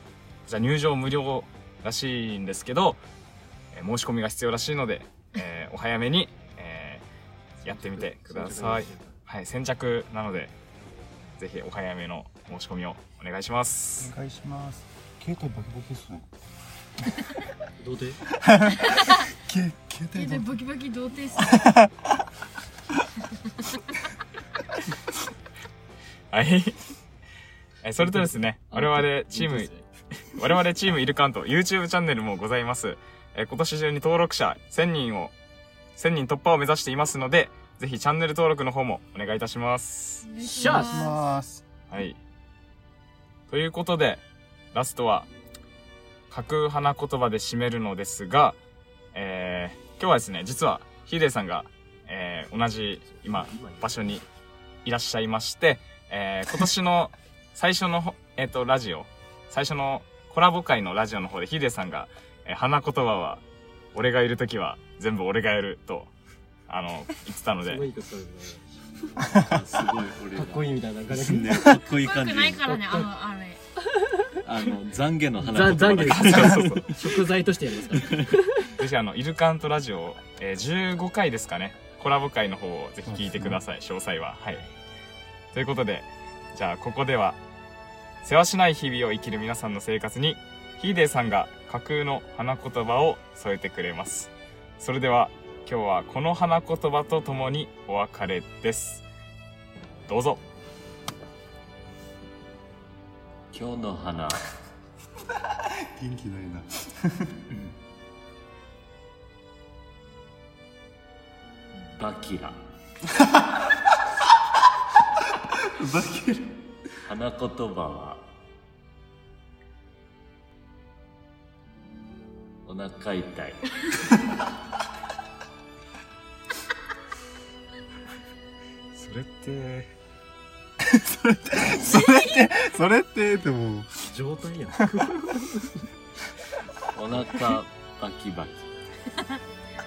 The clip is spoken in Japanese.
ちら入場無料らしいんですけど、えー申し込みが必要らしいので、えーお早めに、えーやってみてくださいはい先着なのでぜひお早めの申し込みをお願いしますお願いします。携帯バキバキですね。どうでけ、携手帯でババキバキ童貞さはい えーそれとですね我々チーム我々チームイルカント YouTube チャンネルもございます。えー今年中に登録者1000人を、1000人突破を目指していますので、ぜひチャンネル登録の方もお願いいたします。お願いしシャーますます。はい。ということで、ラストは、架空花言葉で締めるのですが、えー、今日はですね、実は、ヒデさんが、えー、同じ、今、場所にいらっしゃいまして、えー、今年 の最初のほ、えっ、と、ラジオ、最初のコラボ会のラジオの方でヒデさんが、えー花言葉は、俺がいるときは全部俺がやると、あの、言ってたのすでご、いことだよねすごい俺かっこいいみたいな感じねかっこいいかっこよく感じないからねあのあれあの懺悔の花ざ言葉懺だ悔 そうそうそうでけす食材としてやりますからぜひあのイルカントラジオ、えー15回ですかねコラボ回の方をぜひ聞いてください、詳細ははいということでじゃあここでは世話しない日々を生きる皆さんの生活にヒーデーさんが架空の花言葉を添えてくれますそれでは今日はこの花言葉とともにお別れですどうぞ今日の花元気ないな。バキラバキル。花言葉はお腹痛いそれってそれって、それって、でも、状態やんお腹バキバキ